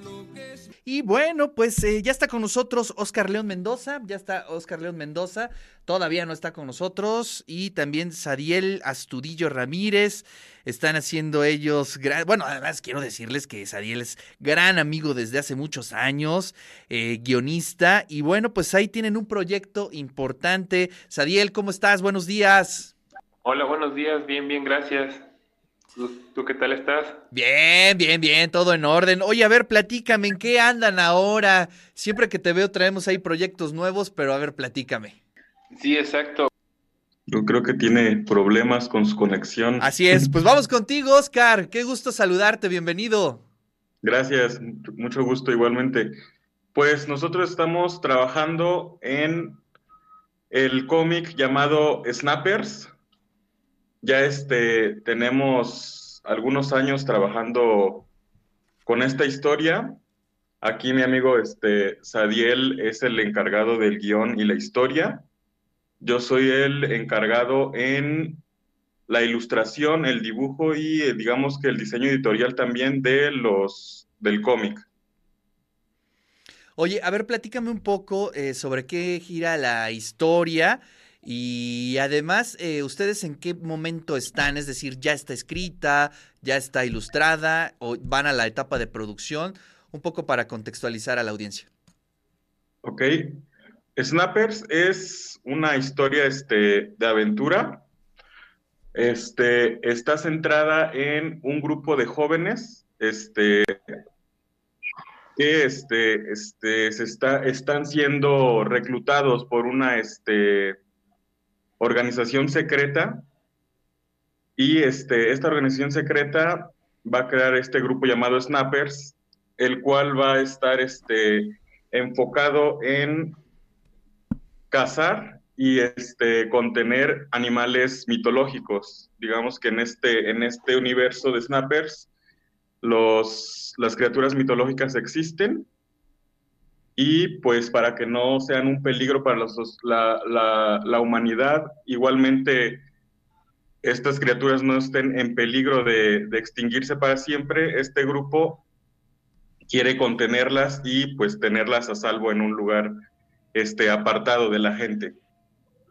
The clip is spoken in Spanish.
Y bueno, pues eh, ya está con nosotros Oscar León Mendoza, ya está Oscar León Mendoza, todavía no está con nosotros, y también Sariel Astudillo Ramírez, están haciendo ellos, bueno, además quiero decirles que Sariel es gran amigo desde hace muchos años, eh, guionista, y bueno, pues ahí tienen un proyecto importante. Sariel, ¿cómo estás? Buenos días. Hola, buenos días, bien, bien, gracias. ¿Tú, qué tal estás? Bien, bien, bien, todo en orden. Oye, a ver, platícame, ¿en qué andan ahora? Siempre que te veo traemos ahí proyectos nuevos, pero a ver, platícame. Sí, exacto. Yo creo que tiene problemas con su conexión. Así es, pues vamos contigo, Oscar. Qué gusto saludarte, bienvenido. Gracias, mucho gusto igualmente. Pues nosotros estamos trabajando en el cómic llamado Snappers, ya este, tenemos algunos años trabajando con esta historia. Aquí mi amigo este, Sadiel es el encargado del guion y la historia. Yo soy el encargado en la ilustración, el dibujo y eh, digamos que el diseño editorial también de los del cómic. Oye, a ver, platícame un poco eh, sobre qué gira la historia y además, eh, ¿ustedes en qué momento están? Es decir, ¿ya está escrita, ya está ilustrada o van a la etapa de producción? Un poco para contextualizar a la audiencia. Ok. Snappers es una historia este, de aventura. Este, está centrada en un grupo de jóvenes este, que este, este, se está, están siendo reclutados por una, este, organización secreta y este, esta organización secreta va a crear este grupo llamado Snappers, el cual va a estar este, enfocado en cazar y este, contener animales mitológicos. Digamos que en este, en este universo de Snappers, los, las criaturas mitológicas existen y pues para que no sean un peligro para la, humanidad, igualmente estas criaturas no estén en peligro de, extinguirse para siempre, este grupo quiere contenerlas y pues tenerlas a salvo en un lugar este, apartado de la gente.